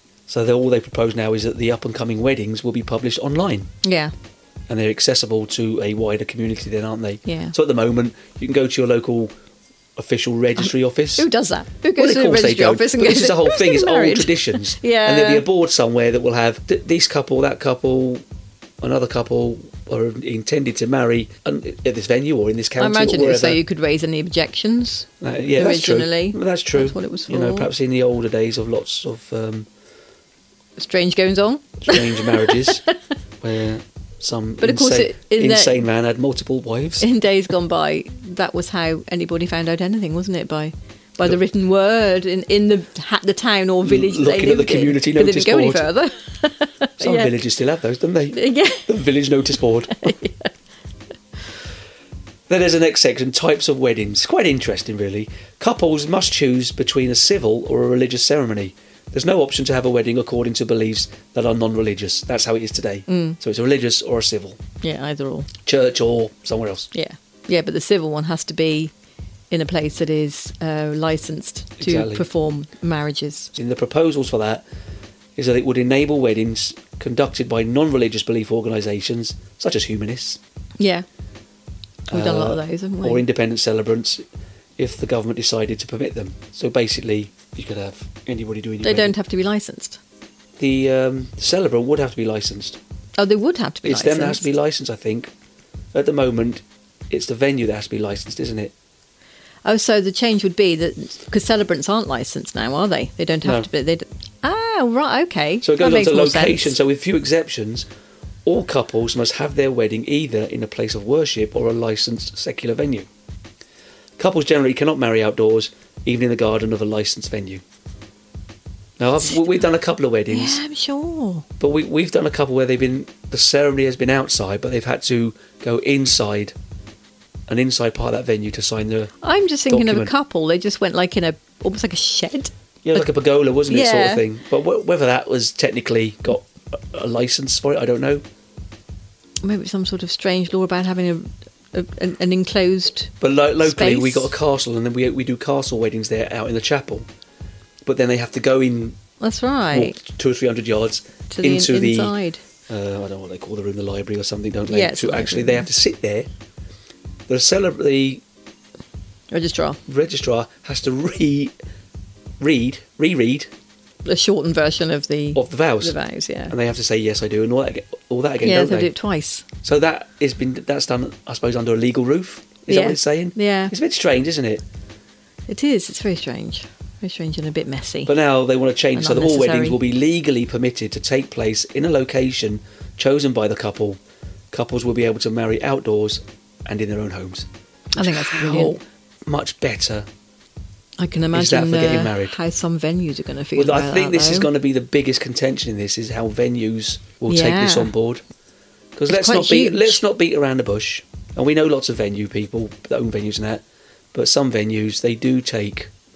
So they- all they propose now is that the up and coming weddings will be published online Yeah, and they're accessible to a wider community then, aren't they? Yeah. So at the moment, you can go to your local official registry office. who does that? Who Well, goes of to the course they registry don't. office and but goes? this is the whole "Who's thing. It's getting old married?" traditions. Yeah. And there'll be a board somewhere that will have th- this couple, that couple, another couple are intended to marry and- uh, at this venue or in this I county imagine or it wherever. was so you could raise any objections. Uh, yeah, that's true. originally. Well, That's true. That's what it was You know, for. perhaps in the older days of lots of um, Strange goings on. strange marriages where some But of course insane, it- in that- insane man had multiple wives. In days gone by, that was how anybody found out anything, wasn't it? By by the written word in, in the ha- the town or village. that looking they at the lived in. community But they notice didn't go any board. further. Some yeah. villages still have those, don't they? yeah. the village notice board. Then there's the next section types of weddings. Quite interesting, really. Couples must choose between a civil or a religious ceremony. There's no option to have a wedding according to beliefs that are non religious. That's how it is today. Mm. So it's a religious or a civil, Yeah, either or. church or somewhere else. Yeah, yeah, but the civil one has to be in a place that is uh, licensed to Exactly. perform marriages. In the proposals for that, is that it would enable weddings conducted by non religious belief organisations, such as humanists Yeah. We've done a lot uh, of those, haven't we? or independent celebrants, if the government decided to permit them. So basically, you could have anybody doing your they wedding. don't have to be licensed. The um, celebrant would have to be licensed. Oh, they would have to be It's licensed. them that has to be licensed, I think. At the moment, it's the venue that has to be licensed, isn't it? Oh, so the change would be that because celebrants aren't licensed now, are they? They don't have No. to be. They d ah, right, okay. So it goes that on makes to more location. sense. So, with few exceptions, all couples must have their wedding either in a place of worship or a licensed secular venue. Couples generally cannot marry outdoors, even in the garden of a licensed venue. Now, I've, we've done a couple of weddings. yeah, I'm sure. But we, we've done a couple where they've been the ceremony has been outside, but they've had to go inside an inside part of that venue to sign the I'm just thinking of Document. a couple. They just went like in a almost like a shed. yeah like a pergola, wasn't it, sort of Yeah. thing. But wh- whether that was technically got a, a license for it, I don't know. Maybe some sort of strange law about having a, a an, an enclosed. But lo- locally, we Space. got a castle, and then we we do castle weddings there out in the chapel. But then they have to go in That's right. walk two or three hundred yards to the into in- the inside. uh, I don't know what they call the room, the library or something, don't they? Yeah, it's to a actually, library, they yeah. have to sit there. The celebr- the Registrar. registrar has to re read, reread A shortened version of the of the vows, the vows. Yeah. and they have to say yes, I do, and all that, aga- all that again, yeah, don't they they? do it twice. So that has been that's done, I suppose, under a legal roof. Is that Yeah. what it's saying? Yeah. it's a bit strange, isn't it? It is. It's very strange. Very strange and a bit messy. But now they want to change And so that all unnecessary. weddings will be legally permitted to take place in a location chosen by the couple. Couples will be able to marry outdoors and in their own homes. I think that's How brilliant. much better I can Is that imagine for getting uh, married? how some venues are going to feel Well, about I think that, this is though. going to be the biggest contention in this is how venues will take this Yeah. on board. Because It's let's quite not beat huge. let's not beat around the bush. And we know lots of venue people that own venues and that, but some venues they do take